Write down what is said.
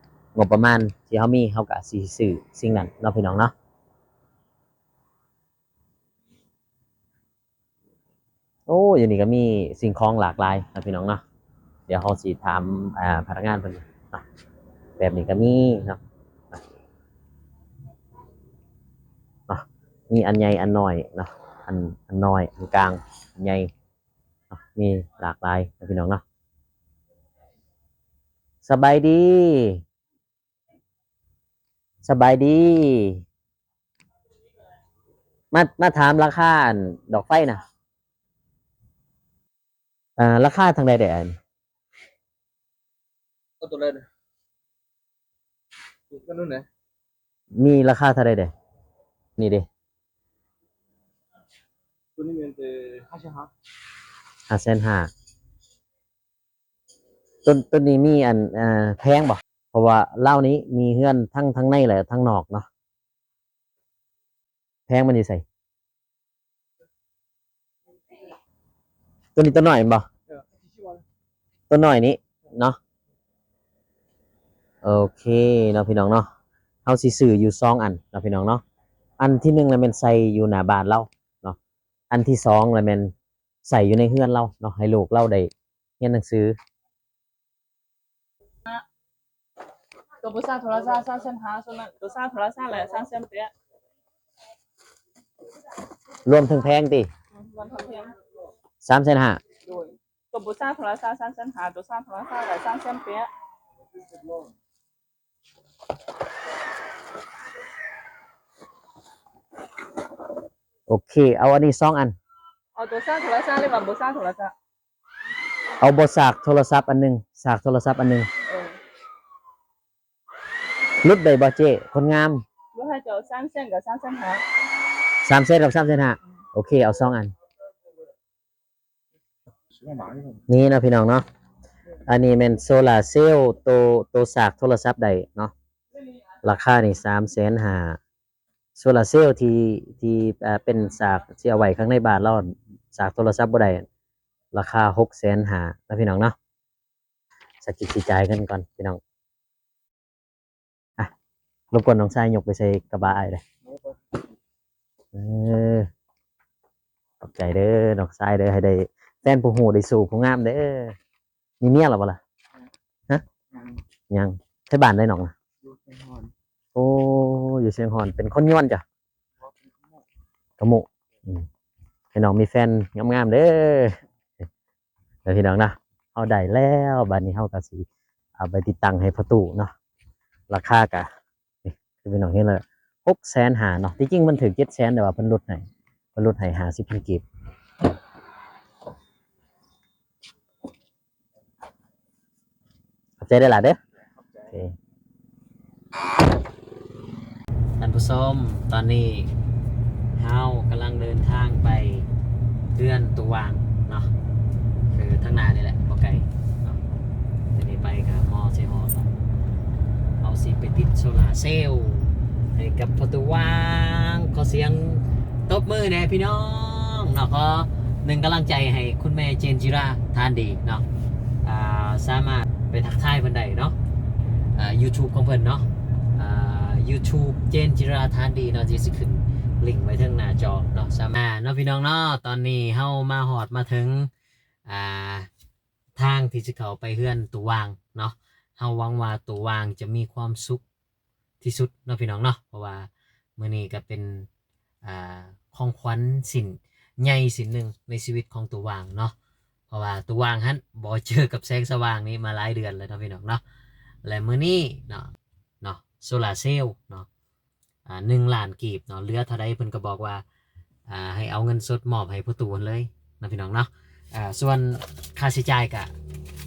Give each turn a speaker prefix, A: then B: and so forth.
A: งบประมาณที่เฮามีเฮาก็สิซื้อสิ่งนั้นเนาะพี่น้องเนาะโอ้อยู่นี่ก็มีสิ่งของหลากหลายนะพี่น้องเนาะ เดี๋ยวเราสิถามอ่าพนักงานเพิ่นะแบบนี้ก็มีเนาะมีอันใหญ่อันน้อยเนาะอันอันน้อยอันกลางอันใหญ่มีหลากหลายนะพี่น้องเนาะสบายดี สบายดี มามาถามราคาดอกไฟนะอ่าราคาทางใดเด่น
B: ก็ตัวเล่นอยู่ก็นู่นนะ
A: มีราคาเท่าไรเด้นี่เด้
B: ตัวนี้เป็นแต่ห้าสิบห้า
A: ห้าแสนห้าต้นต้นนี้มีอันเอ่อแพงบ่เพราะว่าเล่าวนี้มีเฮือนทั้งทั้งในและทั้งนอกเนาะแพงมันอยู่ใส่ตัวนี้ตัวหน่อยแม่นบ่
B: เออที่ชื่อว่า
A: ตัวหน่อยนี้เนาะ โอเคเนาะพี่น้องเนาะเฮาสิซื้ออยู่สองอันเนาะพี่น้องเนาะอันที่หนึ่งแล้วแม่นใส่อยู่หน้าบ้านเราเนาะอันที่สองแล้วแม่นใส่อยู่ในเฮือนเราเนาะให้ลูกเราได้เรียนหนังสือ
C: ตัวบุษราโทรศัพท์สร้างเส้นหาส่วนนั้นตัวสร้างโทรศัพท์แหละสร้างเส้นเปียะ
A: รวมถึงแพงติ
C: วันทำเพียง
A: สามแสนห้า
C: โดยตัวบุษราโทรศัพท์สร้างเส้นหาตัวสร้างโทรศัพท์แหละสร้างเส้นเปียะ
A: โอเค เอาอันนี้สองอัน
C: เอาตัวสร้างโทรศัพท์เลยว่าบุษราโทรศัพท์
A: เอาบทสากโทรศัพท์อันหนึงสากโทรศัพท์อันหนึง
C: เออ
A: รุดได้บ่เจ้คนงาม
C: ว่าให้เจ้าสร้างเส้นกับสร้างเส้นหา
A: สามเซนกับสามเซนห้าโอเค เอาสองอัน
B: สิบห้าบาทนี่ผม
A: นี่เนาะพี่น้องเนาะ อันนี้เป็นโซลาร์เซลล์ตัวตัวสากโทรศัพท์ได้เนาะ ราคานี่สามแสนหาโซลาร์เซลล์ที่ที่เป็นสากที่เอาไว้ข้างในบ้านเราสากโทรศัพท์บ่ได้ราคาหกแสนหานะพี่น้องเนาะสกจิตสิจ่ายกันก่อนพี่น้องอะรบกวนน้องชายยกไปใส่กระบะไอ้เลยเออขอบใจเด้อน้องชายเด้อให้ได้แฟนผู้หูได้สู่ผู้งามเด้อมีเมียหรอบ่ล่ะ
B: ยัง
A: ยังใช่บ้านได้หนองนะ
B: ดูเป็นหอน
A: โอ้อยู่เชียงฮอนเป็นคนย้วนจ้ะกระมุให้น้องมีแฟนงามๆเด้อเดี๋ยวพี่น้องนะเอาได้แล้วบัดนี้เฮาก็สิเอาไปติดตั้งให้ประตูเนาะราคากะนี่คือพี่น้องเห็นเลยหกแสนหาเนาะที่จริงมันถึงเจ็ดแสนแต่ว่าเพิ่นลดให้เพิ่นลดให้หาสิบพันกีบขอบใจได้อล่ะเด้อโอเค ท่านผู้ชมตอนนี้เฮากำลังเดินทางไปเดือนตัววางเนาะคือทางหน้านี่แหละบ่ไกลเนาะนี้ไปกับมอเซฮอสเอาสิไปติดโซลาเซลล์ให้กับประตูวางขอเสียงตบมือแน่พี่น้องเนาะก็หนึ่งกำลังใจให้คุณแม่เจนจิราทานดีเนาะอ่าสามารถไปทักทายเพิ่นได้เนาะอ่า YouTube ของเพิ่นเนาะ YouTube เจนจิราทานดีเนาะที่สิขึ้นลิงก์ไว้ทางหน้าจอเนาะสามารถเนาะพี่น้องเนาะตอนนี้เฮามาหอดมาถึงอ่าทางที่จะเข้าไปเฮือนตัววางเนาะเฮาหวังว่าตัววางจะมีความสุขที่สุดเนาะพี่น้องเนาะเพราะว่ามื้อนี้ก็เป็นอ่าของขวัญสินใหญ่สินหนึ่งในชีวิตของตัววางเนาะเพราะว่าตัววางฮั่นบ่เจอกับแสงสว่างนี้มาหลายเดือนแล้วเนาะพี่น้องเนาะและมื้อนี้เนาะ โซลาเซลล์เนาะหนึ่งล้านกีบเนาะเลือเท่าใดเพิ่นก็บอกว่าอ่าให้เอาเงินสดมอบให้ผู้ตูนเลยนะพี่น้องเนาะอ่าส่วนค่าใช้จ่ายก็